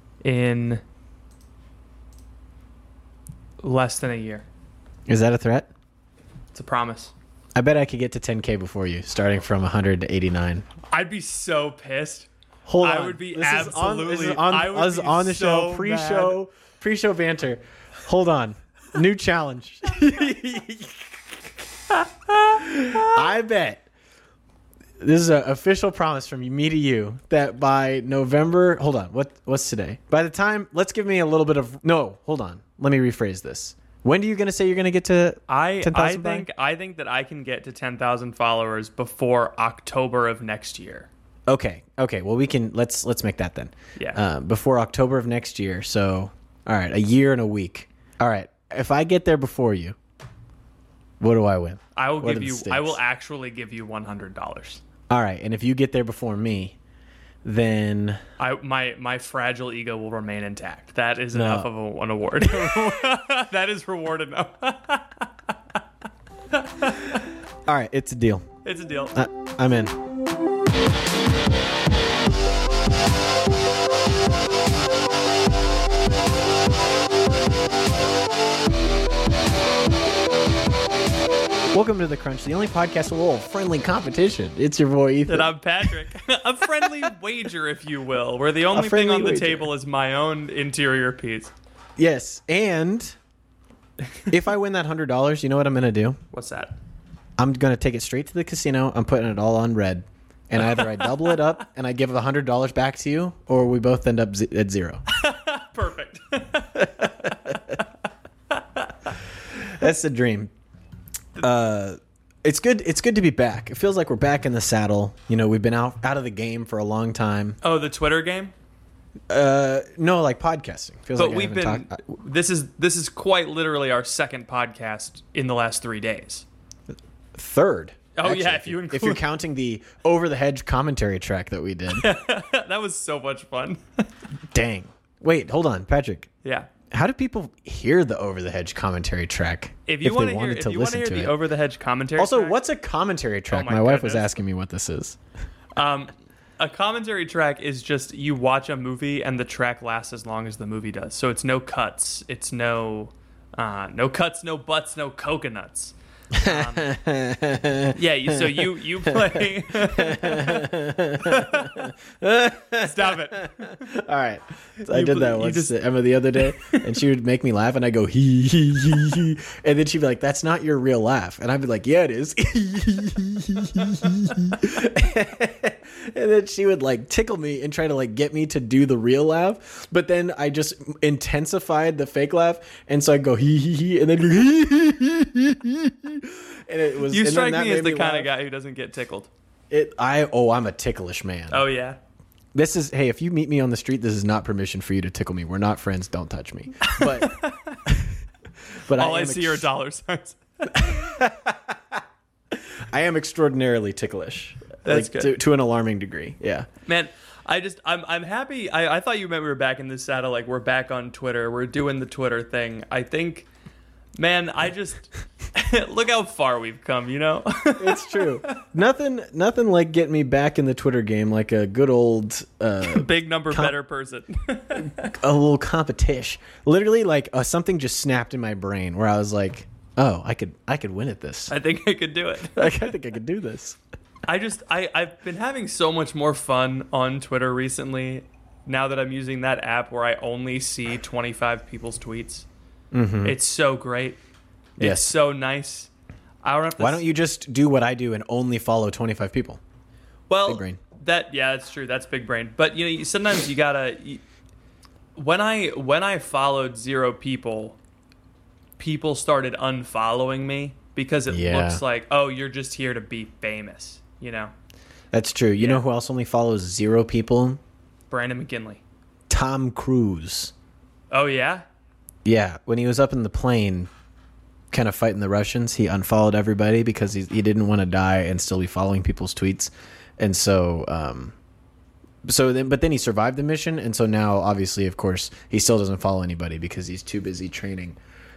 in less than a year. Is that a threat? It's a promise. I bet I could get to 10k before you, starting from 189. I'd be so pissed. Hold I on. would be This is on- this absolutely- is on, I would us be on the so show, mad. pre-show, pre-show banter. Hold on, new challenge. I bet this is an official promise from me to you that by November. Hold on, what what's today? By the time, let's give me a little bit of no. Hold on, let me rephrase this. When are you gonna say you're gonna get to? I 10,000 I by? think I think that I can get to 10,000 followers before October of next year. Okay, okay. Well, we can let's let's make that then. Yeah. Uh, before October of next year. So, all right, a year and a week. All right. If I get there before you, what do I win? I will What are give the you. I stakes? will actually give you one hundred dollars. All right, and if you get there before me, then I my my fragile ego will remain intact. That is enough of a, an award. that is reward enough. all right, it's a deal. It's a deal. I, Uh, I'm in. Welcome to the Crunch, the only podcast with a little friendly competition. It's your boy Ethan. And I'm Patrick. a friendly wager, if you will, where the only thing friendly on the wager. table is my own interior piece. Yes, and if I win that hundred dollars, you know what I'm gonna do? What's that? I'm gonna take it straight to the casino. I'm putting it all on red, and either I double it up and I give the hundred dollars back to you, or we both end up z- at zero. Perfect. That's the dream. Uh, it's good. It's good to be back. It feels like we're back in the saddle. You know, we've been out out of the game for a long time. oh, the Twitter game. Uh, no, like podcasting. Feels But like I we've been. haven't talked- uh, this is this is quite literally our second podcast in the last three days. third. Oh, yeah, if you if you're include- counting the over the hedge commentary track that we did, that was so much fun. dang. Wait, hold on, Patrick. yeah. How do people hear the over the hedge commentary track If you they want to hear, wanted if to you want to listen hear to the it? over the hedge commentary, also, track- Oh what's a commentary track? my my wife was goodness. asking me what this is. Um, a commentary track is just you watch a movie and the track lasts as long as the movie does. So it's no cuts. It's no, uh, no cuts, no butts, no coconuts. Um, yeah. You, so you you play. Stop it. All right. So I You did believe- that you once just- to Emma the other day, and she would make me laugh, and I go, hee, hee, hee, hee. And then she'd be like, that's not your real laugh. And I'd be like, yeah, it is. and then she would like tickle me and try to like get me to do the real laugh. But then I just intensified the fake laugh. And so I'd go, hee, hee, hee. And then, hee, hee, hee, hee, hee. And it was, You and then strike that me as made the kind laugh. of guy who doesn't get tickled. It, I, oh, I'm a ticklish man. Oh yeah. This is hey, if you meet me on the street, this is not permission for you to tickle me. We're not friends. Don't touch me. But but All I, I am see are dollar signs. I am extraordinarily ticklish. That's good. like, To, to an alarming degree. Yeah. Man, I just I'm I'm happy. I, I thought you meant we were back in the saddle, like we're back on Twitter, we're doing the Twitter thing. I think man, I just look how far we've come, you know? It's true. nothing nothing like getting me back in the Twitter game like a good old uh Big number better person. a little competition. Literally like uh, something just snapped in my brain where I was like, "Oh, I could I could win at this. I think I could do it. Like, I think I could do this." I just I, I've been having so much more fun on Twitter recently now that I'm using that app where I only see twenty five people's tweets. Mm-hmm. It's so great. Yes. It's so nice. I don't have to Why don't you just do what I do and only follow 25 people? Well, Big brain. that yeah, that's true. That's big brain. But you know, you- sometimes you gotta. You, when I when I followed zero people, people started unfollowing me because it Yeah. looks like oh, you're just here to be famous. You know, That's true. You know who else only follows zero people? Brandon McKinley. Tom Cruise. Oh yeah, Yeah, when he was up in the plane, kind of fighting the Russians, he unfollowed everybody because he he didn't want to die and still be following people's tweets, and so um, so then but then he survived the mission, and so now obviously, of course, he still doesn't follow anybody because he's too busy training